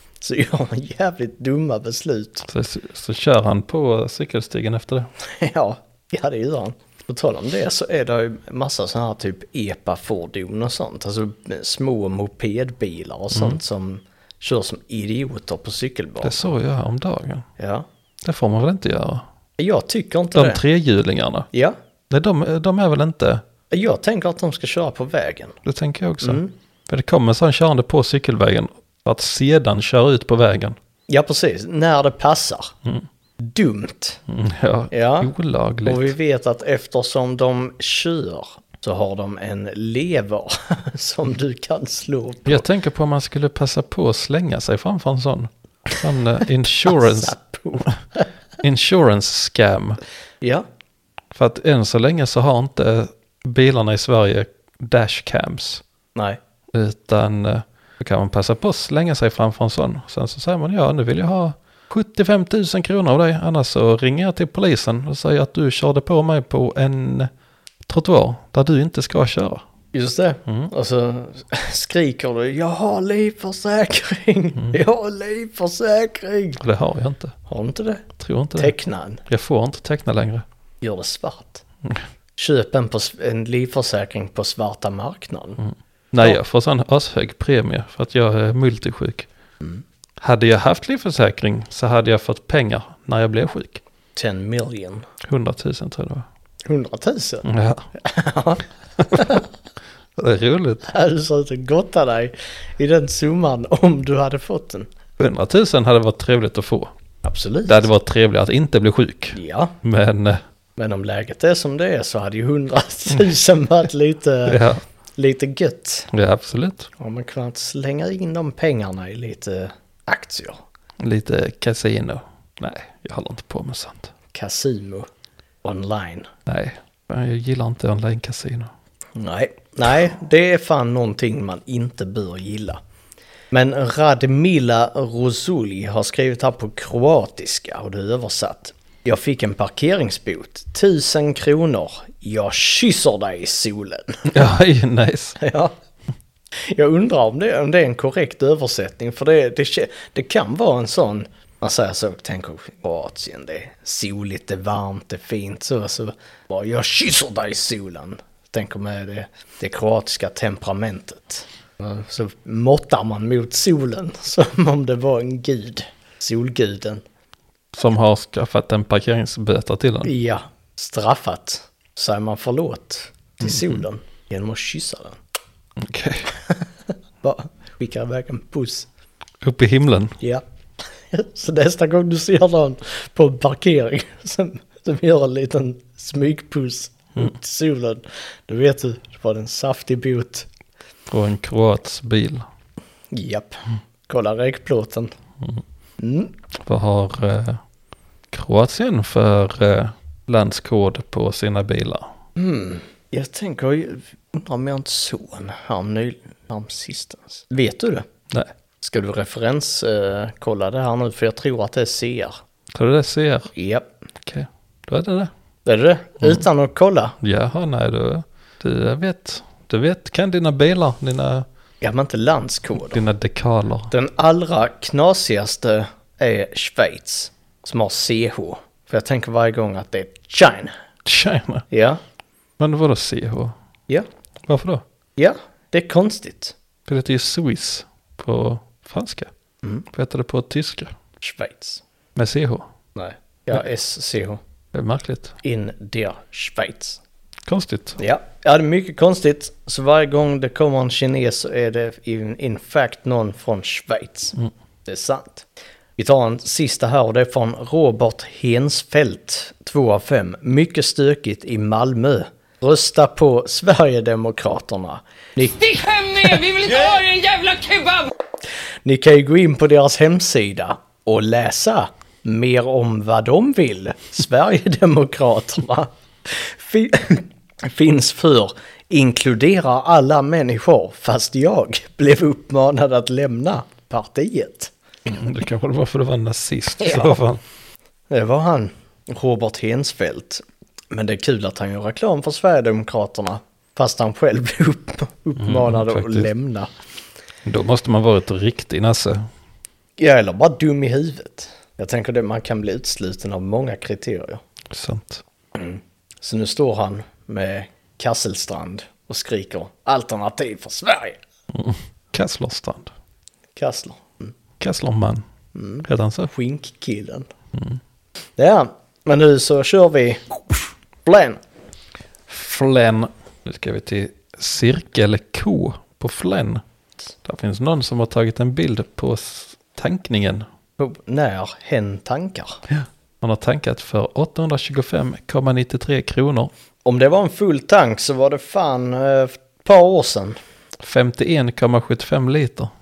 Så gör han jävligt dumma beslut. Så, så, kör han på cykelstigen efter det. Ja, ja det gör han. På tal om det så är det ju massa sådana här typ EPA-fordon och sånt. Alltså små mopedbilar och sånt Mm. som kör som idioter på Det cykelbanor. såg jag häromdagen. Ja, Det får man väl inte göra? jag tycker inte De det. trehjulingarna. Ja, Nej, de, de är väl inte... jag tänker att de ska köra på vägen. Det tänker jag också. Mm. För det kommer en sån körande på cykelvägen. För att sedan köra ut på vägen. Ja, precis. När det passar. Dumt. Mm, Ja, Ja. olagligt. Och vi vet att eftersom de kör så har de en lever som du kan slå på. Jag tänker på om man skulle passa på att slänga sig framför en sån. En eh, insurance, på. insurance scam. Ja, För att än så länge så har inte bilarna i Sverige dashcams. nej. Utan eh, då kan man passa på att slänga sig framför en sån. Sen så säger man ja, nu vill jag ha 75 000 kronor av dig. Annars så ringer jag till polisen och säger att du körde på mig på en trottoar där du inte ska köra. Just det. Och så skriker du jag har livförsäkring, jag har livförsäkring. Och det har jag inte. Har du inte det? Tror inte det. Teckna en, Jag får inte teckna längre. gör det svart. Mm. Köp en, på, s- en livförsäkring på svarta marknaden. Nej, Ja. jag får sån ashög premie för att jag är multisjuk. Hade jag haft livförsäkring så hade jag fått pengar när jag blev sjuk. 10 million. 100 000 tror jag det var. 100 000. Ja. det är roligt. Hade du suttit och gottat dig i den summan om du hade fått den? 100 000 hade varit trevligt att få. Absolut. Det hade varit trevligt att inte bli sjuk. Ja, Men eh, men om läget är som det är så hade ju 100 000 varit lite, ja, lite gött. ja, absolut. Om man kunnat slänga in de pengarna i lite aktier. Lite casino. Nej, jag håller inte på med sånt. Casino online. Nej, men jag gillar inte online-casino. Nej, nej, det är fan någonting man inte bör gilla. Men Radmila Rosuli har skrivit här på kroatiska och det är översatt. Jag fick en parkeringsbot, tusen kronor. Jag kysser dig i solen. Ja, nice. Ja. Jag undrar om det, om det är en korrekt översättning, för det, det, kä- det kan vara en sån, man säger så, tänker Kroatien, det är soligt, det är varmt, det är fint, så, så bara, jag kysser dig i solen, tänker med det, det kroatiska temperamentet. Så måttar man mot solen som om det var en gud, solguden. Som har skaffat en parkeringsböter till den. Ja, straffat säger man förlåt till solen genom att kyssa den. Okej. Bara skickar iväg en puss. Upp i himlen. Ja. Så nästa gång du ser någon på en parkering som, som gör en liten smygpuss mot solen, då vet du, det var en saftig bot. Och en kroats bil. Japp. Kolla räkplåten. Mm. Vad har eh, Kroatien för eh, landskod på sina bilar? Jag tänker, ju- undrar om jag har en son härom nyl- härom sistens. Vet du det? Nej, Ska du referenskolla eh, kolla det här nu? För jag tror att det är CR. tror du det ser? Japp. Mm. Okej, då är det det. Är det det? Utan att kolla? Jaha, nej du, du vet, du vet, kan dina bilar, dina, Ja, men inte landskoder. dina dekaler. Den allra knasigaste är Schweiz, som har CH. För jag tänker varje gång att det är China. Tjena, Ja, men vadå CH? ja, Varför då? ja, det är konstigt. För det heter ju Swiss på franska. Mm. Vad heter det på tyska? Schweiz. Med CH. Nej, ja, SCH. Det är märkligt. In der Schweiz. Konstigt. Ja, ja, det är mycket konstigt. Så varje gång det kommer en kines så är det in, in fact någon från Schweiz. Det är sant. Vi tar en sista här och det är från Robert Hensfeldt, 2 av 5. Mycket stökigt i Malmö. Rösta på Sverigedemokraterna. Ni, Stick hem med er, vi vill inte ha er jävla kebab! ni kan ju gå in på deras hemsida och läsa mer om vad de vill. Sverigedemokraterna. Fi- finns för inkluderar alla människor fast jag blev uppmanad att lämna partiet. Det kanske var för att du var nazist i alla fall. Det var han, Robert Hensfeldt. Men det är kul att han gör reklam för Sverigedemokraterna fast han själv blev upp, uppmanad Mm, att faktiskt. lämna. Då måste man varit riktig nasse. Ja, eller bara dum i huvudet. Jag tänker att man kan bli utsluten av många kriterier. Sant. Så nu står han med Kasselstrand och skriker alternativ för Sverige. Kasslerstrand. Kassler. Kasslerman. Hette han så? Skinkkillen. Ja, men nu så kör vi. Blän. Flen. Nu ska vi till cirkel K på Flen. Där finns någon som har tagit en bild på s- tankningen. På- När hen tankar. Man har tankat för 825,93 kronor. Om det var en full tank så var det fan eh, ett par år sedan. 51,75 liter.